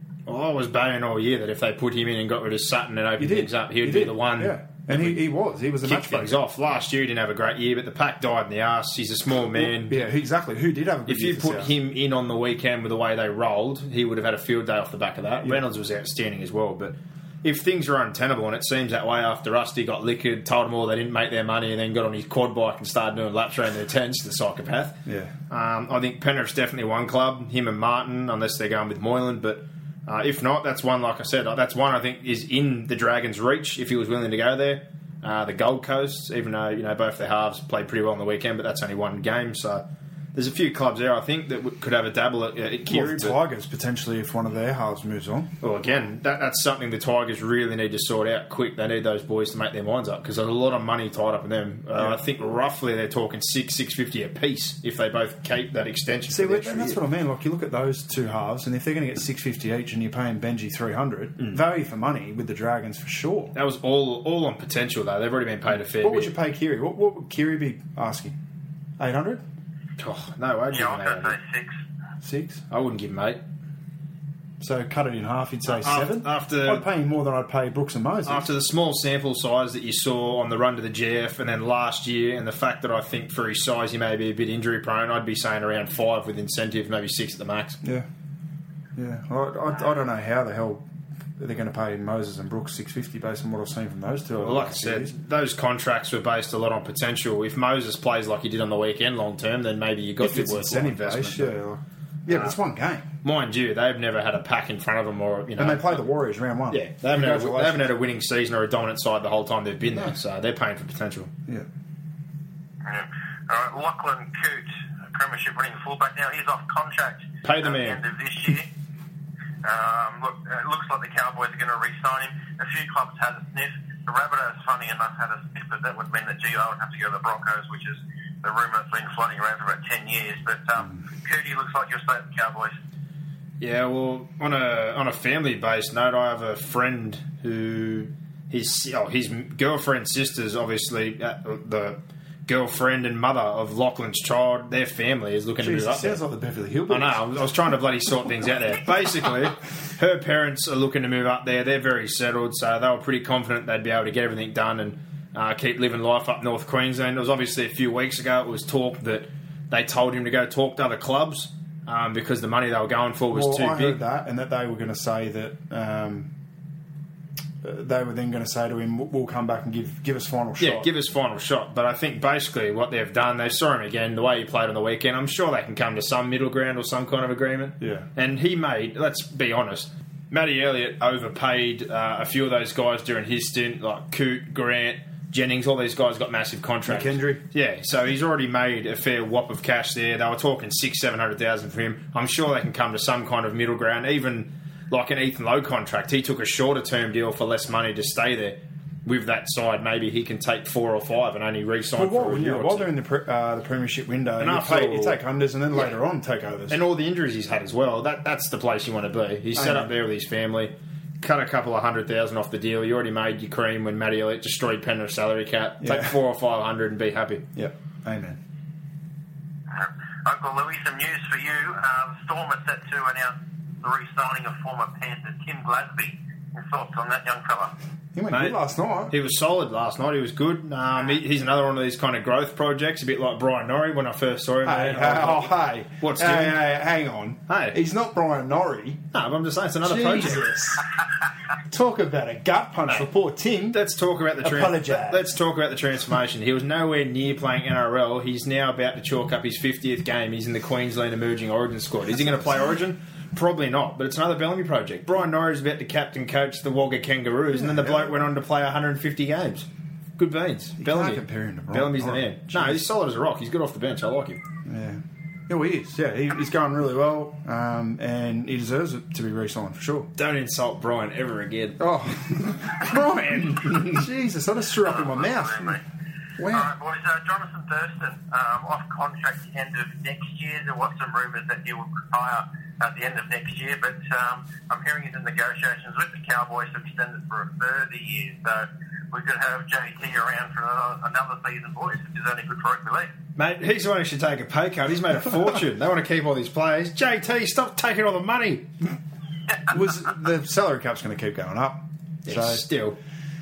Well, I was baying all year that if they put him in and got rid of Sutton and He opened did. things up, he would He be did. the one. Yeah, and he, he was. He was a Kick match things maker. off. Last year he didn't have a great year, but the pack died in the arse. He's a small man. Yeah, exactly. Who did have a good If year you for put South? him in on the weekend with the way they rolled, he would have had a field day off the back of that. Reynolds was outstanding as well, but if things are untenable, and it seems that way after Rusty got liquored, told them all they didn't make their money, and then got on his quad bike and started doing laps around their tents, the psychopath. Yeah. Um, I think Penrith's definitely one club, him and Martin, unless they're going with Moylan, but. Uh, if not, that's one, like I said, uh, that's one I think is in the Dragons' reach if he was willing to go there. Uh, the Gold Coast, even though, you know, both their halves played pretty well on the weekend, but that's only one game, so there's a few clubs there, I think, that w- could have a dabble at, at Well, Kiri. the but- Tigers potentially if one of their halves moves on. well, again, that, that's something the Tigers really need to sort out quick. They need those boys to make their minds up because there's a lot of money tied up in them. Uh, I think roughly they're talking six, six fifty a piece if they both keep that extension. See, for the well, extra and that's year. what I mean. Like, you look at those two halves, and if they're going to get six fifty each, and you're paying Benji three hundred, Mm. value for money with the Dragons for sure. That was all all on potential though. They've already been paid a fair What bit. would you pay Kiri? What, what would Kiri be asking? Eight hundred, Oh, no, I'd Yeah, I was give going him to that. say six. six. I wouldn't give him eight. So cut it in half. You'd say Uh, After- seven. after- I'd pay him more than I'd pay Brooks and Moses. After the small sample size that you saw on the run to the GF and then last year, and the fact that I think for his size he may be a bit injury prone, I'd be saying around five with incentive, maybe six at the max. yeah, yeah. I, I, I don't know how the hell they're going to pay Moses and Brooks six fifty based on what I've seen from those two. Well, like I said, those contracts were based a lot on potential. If Moses plays like he did on the weekend long term, then maybe you got if your it's worthwhile incentive investment. based, yeah, like- yeah, uh, but it's one game, Mind you, they've never had a pack in front of them, or you know, and they play the Warriors round one. yeah, they haven't, had a, they haven't Congratulations. had a winning season or a dominant side the whole time they've been there, so they're paying for potential. Yeah. Yeah. All right, Lachlan Coote, Premiership winning fullback. Now he's off contract Pay the man. at the end of this year. Um, look, it looks like the Cowboys are going to re-sign him. A few clubs had a sniff. The Rabbitohs, funny enough, had a sniff, but that would mean that GI would have to go to the Broncos, which is the rumour that's been floating around for about 10 years. But um, Mm. Cootie looks like you'll stay at the Cowboys. Yeah, well, on a on a family based note, I have a friend who his oh, his girlfriend's sister's obviously uh, the girlfriend and mother of Lachlan's child. Their family is looking to Jeez, move it up. there. sounds like the Beverly Hillbillies. I know. I was- I was trying to bloody sort things out there. Basically, her parents are looking to move up there. They're very settled, so they were pretty confident they'd be able to get everything done and uh, keep living life up North Queensland. It was obviously a few weeks ago. It was talk that they told him to go talk to other clubs um, because the money they were going for was Well, too I big. heard that, and that they were going to say that um, uh, they were then going to say to him, "We'll- "We'll come back and give give us final shot." Yeah, give his final shot. But I think basically what they've done, they saw him again, the way he played on the weekend. I'm sure they can come to some middle ground or some kind of agreement. Yeah. And he made, let's be honest, Matty Elliott overpaid uh, a few of those guys during his stint, like Coote, Grant, Jennings, all these guys got massive contracts. McKendry. Yeah, so he's already made a fair whop of cash there. They were talking six, seven hundred thousand for him. I'm sure they can come to some kind of middle ground, even like an Ethan Lowe contract. He took a shorter term deal for less money to stay there. With that side, maybe he can take four or five and only re-sign But for while, a year. yeah, or while two. they're in the, pre- uh, the premiership window, And you, after play, you all- take unders, and then later on take overs. and all the injuries he's had as well. That that's the place you want to be. He's set Amen. up there with his family. Cut a couple of hundred thousand off the deal. You already made your cream when Matty Elliott destroyed Penrith's salary cap. Yeah. Take four or five hundred and be happy. yeah, amen. Uncle Louis, some news for you. Um, Storm are set to announce the re-signing of former Panther Tim Gladby. Your thoughts on that young fella? He went Mate, good last night. He was solid last night. He was good. Um, he, he's another one of these kind of growth projects, a bit like Brian Norrie when I first saw him. hey, And hey, I oh, was like, hey, What's hey, doing? hey, hang on. Hey. he's not Brian Norrie. No, but I'm just saying it's another project. Jesus, talk about a gut punch for poor Tim. Let's talk about the Apologise. Let's talk about the transformation. He was nowhere near playing NRL. He's now about to chalk up his 50th game. He's in the Queensland Emerging Origin squad. Is he going to play Origin? Probably not, but it's another Bellamy project. Brian Norrie's about to captain coach the Wagga Kangaroos, and then the bloke went on to play 150 games. Good beans. Bellamy. compare him to Brian Bellamy's the Norrie. man. No, he's solid as a rock. He's good off the bench. I like him. Yeah. Yeah, well, he is. Yeah, he, he's going really well, um, and he deserves it to be re-signed for sure. Don't insult Brian ever again. Oh, Brian! Jesus, I just threw up in my mouth. Absolutely. All Wow. right, boys. Uh, Jonathan Thurston, um, off contract end of next year. There was some rumours that he would retire at the end of next year, but um, I'm hearing he's in negotiations with the Cowboys to extend it for a further year. So we could have JT around for another, another season, boys, which is only good for rugby league. Mate, he's the one who should take a pay cut. He's made a fortune. they want to keep all these players. JT, stop taking all the money. Was the salary cap's going to keep going up? So still,